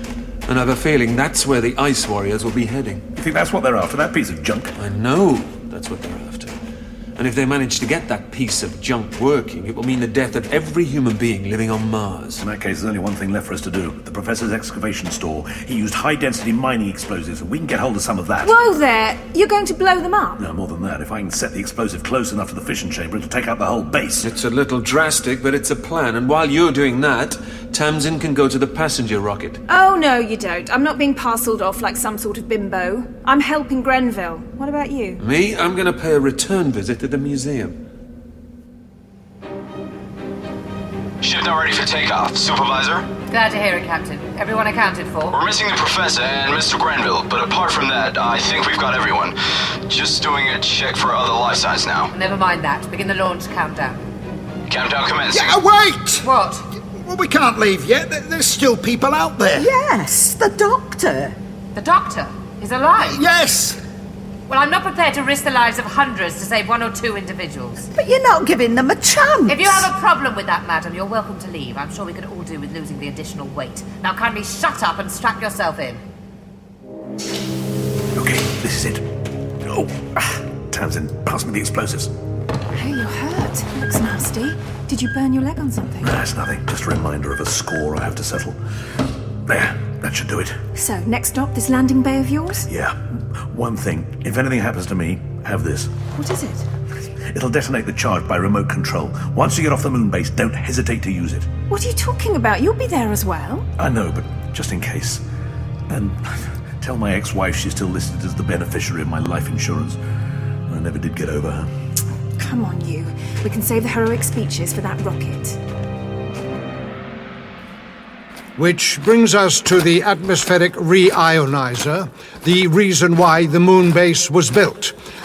And I've a feeling that's where the ice warriors will be heading. You think that's what they're after, that piece of junk? I know that's what they're after. And if they manage to get that piece of junk working, it will mean the death of every human being living on Mars. In that case, there's only one thing left for us to do. The professor's excavation store. He used high density mining explosives. We can get hold of some of that. Whoa there! You're going to blow them up? No, more than that. If I can set the explosive close enough to the fission chamber, it'll take out the whole base. It's a little drastic, but it's a plan. And while you're doing that, Tamsin can go to the passenger rocket. Oh, no, you don't. I'm not being parcelled off like some sort of bimbo. I'm helping Grenville. What about you? Me, I'm going to pay a return visit to the museum. Ship now ready for takeoff. Supervisor, Glad to hear it, Captain. Everyone accounted for. we're missing the professor and Mr. Granville, but apart from that, I think we've got everyone. Just doing a check for other life signs now. Never mind that. Begin the launch countdown. Countdown commencing. Yeah, wait! What? Well, we can't leave yet. There- There's still people out there. Yes, the doctor. The doctor is alive. Yes! Well, I'm not prepared to risk the lives of hundreds to save one or two individuals. But you're not giving them a chance. If you have a problem with that, madam, you're welcome to leave. I'm sure we could all do with losing the additional weight. Now, kindly shut up and strap yourself in. Okay, this is it. Oh, ah, Tamsin, pass me the explosives. Hey, you're hurt. Looks nasty. Did you burn your leg on something? That's nothing. Just a reminder of a score I have to settle. There, that should do it. So, next stop, this landing bay of yours? Yeah. One thing. If anything happens to me, have this. What is it? It'll detonate the charge by remote control. Once you get off the moon base, don't hesitate to use it. What are you talking about? You'll be there as well. I know, but just in case. And tell my ex wife she's still listed as the beneficiary of my life insurance. I never did get over her. Come on, you. We can save the heroic speeches for that rocket. Which brings us to the atmospheric reionizer, the reason why the moon base was built.